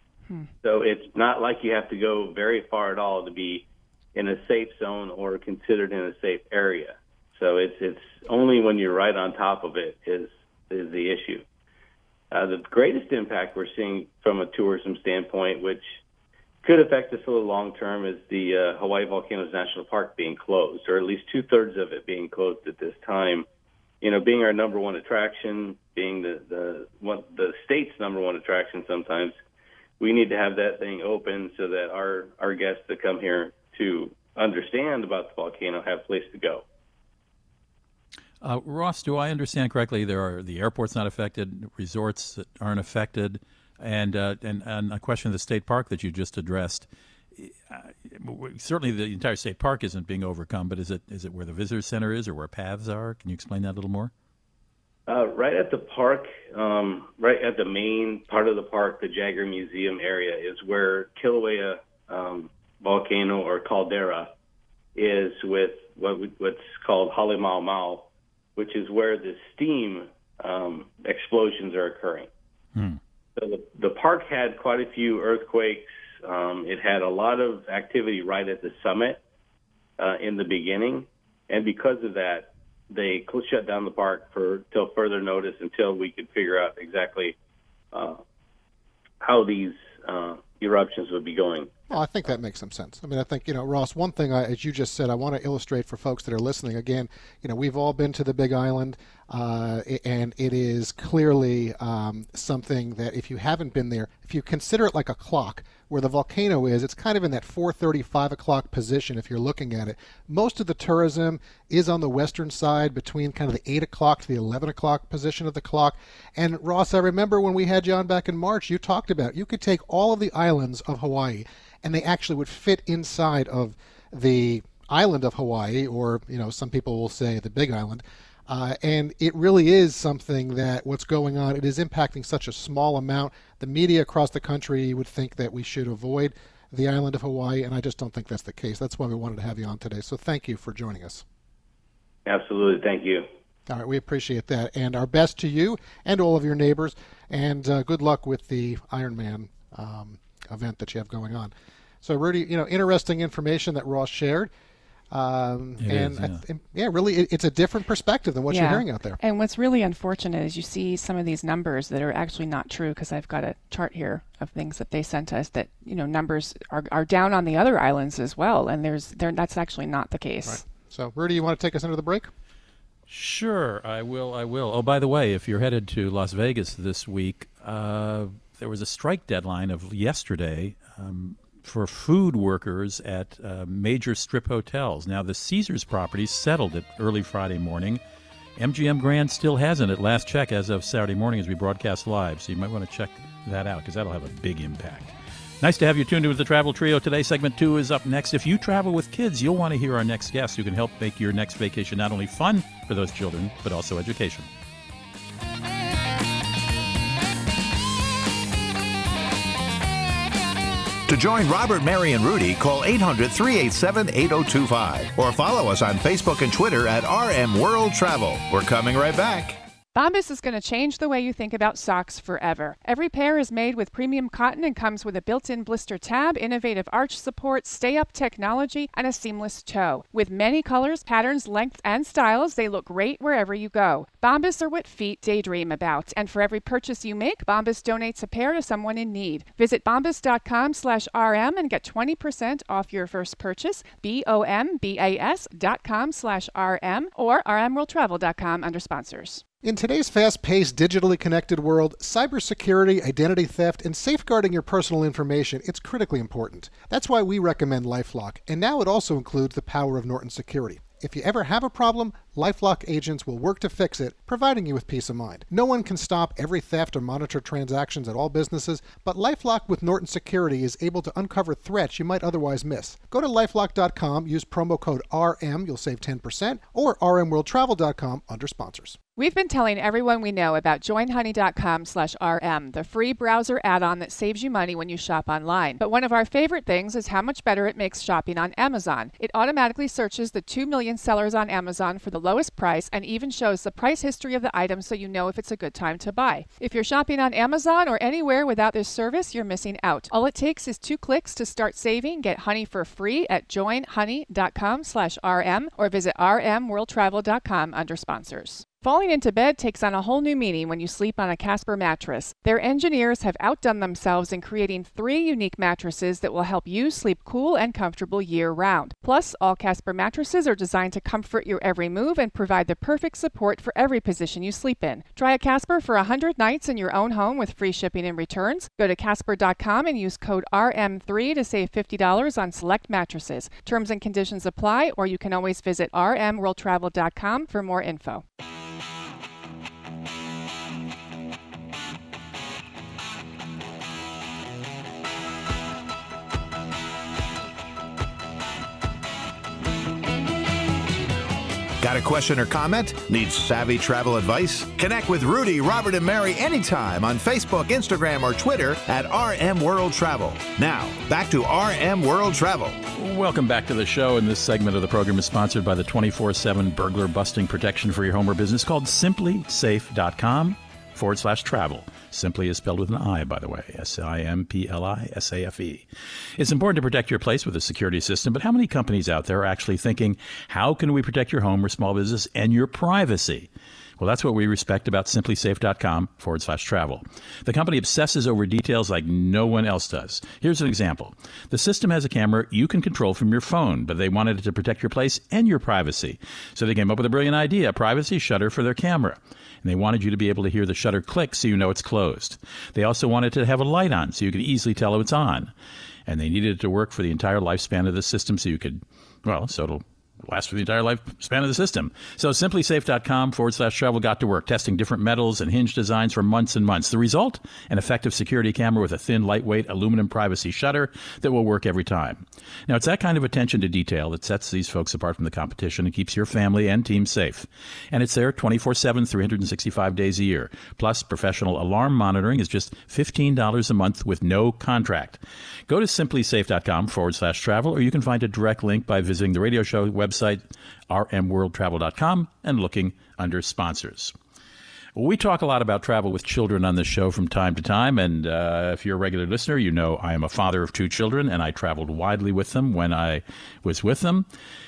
Hmm. So it's not like you have to go very far at all to be in a safe zone or considered in a safe area. So it's it's only when you're right on top of it is is the issue. Uh, the greatest impact we're seeing from a tourism standpoint, which could affect us a little long term, is the uh, Hawaii Volcanoes National Park being closed, or at least two thirds of it being closed at this time. You know, being our number one attraction, being the the one, the state's number one attraction, sometimes we need to have that thing open so that our our guests that come here to understand about the volcano have a place to go. Uh, Ross, do I understand correctly? There are the airport's not affected, resorts that aren't affected, and uh, and and a question of the state park that you just addressed. Uh, certainly, the entire state park isn't being overcome, but is it is it where the visitor center is, or where paths are? Can you explain that a little more? Uh, right at the park, um, right at the main part of the park, the Jaggar Museum area is where Kilauea um, volcano or caldera is with what we, what's called Halemaumau, which is where the steam um, explosions are occurring. Hmm. The, the park had quite a few earthquakes. Um, it had a lot of activity right at the summit uh, in the beginning, and because of that, they shut down the park for till further notice until we could figure out exactly uh, how these uh, eruptions would be going. Well, I think that makes some sense. I mean, I think, you know, Ross, one thing, I, as you just said, I want to illustrate for folks that are listening. Again, you know, we've all been to the Big Island, uh, and it is clearly um, something that if you haven't been there, if you consider it like a clock, where the volcano is, it's kind of in that 4:30, 5 o'clock position if you're looking at it. Most of the tourism is on the western side between kind of the 8 o'clock to the 11 o'clock position of the clock. And Ross, I remember when we had you on back in March, you talked about you could take all of the islands of Hawaii and they actually would fit inside of the island of Hawaii, or you know, some people will say the Big Island. Uh, and it really is something that what's going on, it is impacting such a small amount. The media across the country would think that we should avoid the island of Hawaii, and I just don't think that's the case. That's why we wanted to have you on today. So thank you for joining us. Absolutely. Thank you. All right, we appreciate that. And our best to you and all of your neighbors, and uh, good luck with the Ironman um, event that you have going on. So, Rudy, you know, interesting information that Ross shared. Um, and is, yeah. Th- yeah. really, it, it's a different perspective than what yeah. you're hearing out there. And what's really unfortunate is you see some of these numbers that are actually not true because I've got a chart here of things that they sent us that you know numbers are, are down on the other islands as well, and there's there that's actually not the case. Right. So, Rudy, you want to take us into the break? Sure, I will. I will. Oh, by the way, if you're headed to Las Vegas this week, uh, there was a strike deadline of yesterday. Um, for food workers at uh, major strip hotels. Now, the Caesars property settled it early Friday morning. MGM Grand still hasn't at last check as of Saturday morning as we broadcast live, so you might want to check that out because that'll have a big impact. Nice to have you tuned in with the Travel Trio today. Segment two is up next. If you travel with kids, you'll want to hear our next guest who can help make your next vacation not only fun for those children, but also educational. To join Robert, Mary, and Rudy, call 800 387 8025 or follow us on Facebook and Twitter at RM World Travel. We're coming right back. Bombas is going to change the way you think about socks forever. Every pair is made with premium cotton and comes with a built in blister tab, innovative arch support, stay up technology, and a seamless toe. With many colors, patterns, lengths, and styles, they look great wherever you go. Bombas are what feet daydream about, and for every purchase you make, Bombas donates a pair to someone in need. Visit bombas.com slash RM and get 20% off your first purchase, B-O-M-B-A-S dot com slash RM or rmworldtravel.com under sponsors. In today's fast paced, digitally connected world, cybersecurity, identity theft, and safeguarding your personal information it's critically important. That's why we recommend Lifelock, and now it also includes the power of Norton Security. If you ever have a problem, Lifelock agents will work to fix it, providing you with peace of mind. No one can stop every theft or monitor transactions at all businesses, but Lifelock with Norton Security is able to uncover threats you might otherwise miss. Go to lifelock.com, use promo code RM, you'll save 10%, or rmworldtravel.com under sponsors. We've been telling everyone we know about joinhoney.com slash RM, the free browser add-on that saves you money when you shop online. But one of our favorite things is how much better it makes shopping on Amazon. It automatically searches the 2 million sellers on Amazon for the lowest price and even shows the price history of the item so you know if it's a good time to buy. If you're shopping on Amazon or anywhere without this service, you're missing out. All it takes is two clicks to start saving. Get honey for free at joinhoney.com slash rm or visit rmworldtravel.com under sponsors. Falling into bed takes on a whole new meaning when you sleep on a Casper mattress. Their engineers have outdone themselves in creating three unique mattresses that will help you sleep cool and comfortable year round. Plus, all Casper mattresses are designed to comfort your every move and provide the perfect support for every position you sleep in. Try a Casper for 100 nights in your own home with free shipping and returns. Go to Casper.com and use code RM3 to save $50 on select mattresses. Terms and conditions apply, or you can always visit rmworldtravel.com for more info. Got a question or comment? Need savvy travel advice? Connect with Rudy, Robert, and Mary anytime on Facebook, Instagram, or Twitter at RM World Travel. Now, back to RM World Travel. Welcome back to the show. And this segment of the program is sponsored by the 24 7 burglar busting protection for your home or business called simplisafe.com forward slash travel. Simply is spelled with an I, by the way. S I M P L I S A F E. It's important to protect your place with a security system, but how many companies out there are actually thinking, how can we protect your home or small business and your privacy? Well, that's what we respect about simplisafe.com forward slash travel. The company obsesses over details like no one else does. Here's an example the system has a camera you can control from your phone, but they wanted it to protect your place and your privacy. So they came up with a brilliant idea a privacy shutter for their camera. And they wanted you to be able to hear the shutter click so you know it's closed. They also wanted to have a light on so you could easily tell it's on. And they needed it to work for the entire lifespan of the system so you could, well, so it'll last for the entire lifespan of the system. So simplisafe.com forward slash travel got to work testing different metals and hinge designs for months and months. The result? An effective security camera with a thin, lightweight aluminum privacy shutter that will work every time. Now, it's that kind of attention to detail that sets these folks apart from the competition and keeps your family and team safe. And it's there 24 7, 365 days a year. Plus, professional alarm monitoring is just $15 a month with no contract. Go to simplisafe.com forward slash travel, or you can find a direct link by visiting the radio show website, rmworldtravel.com, and looking under sponsors. We talk a lot about travel with children on this show from time to time, and uh, if you're a regular listener, you know I am a father of two children, and I traveled widely with them when I was with them.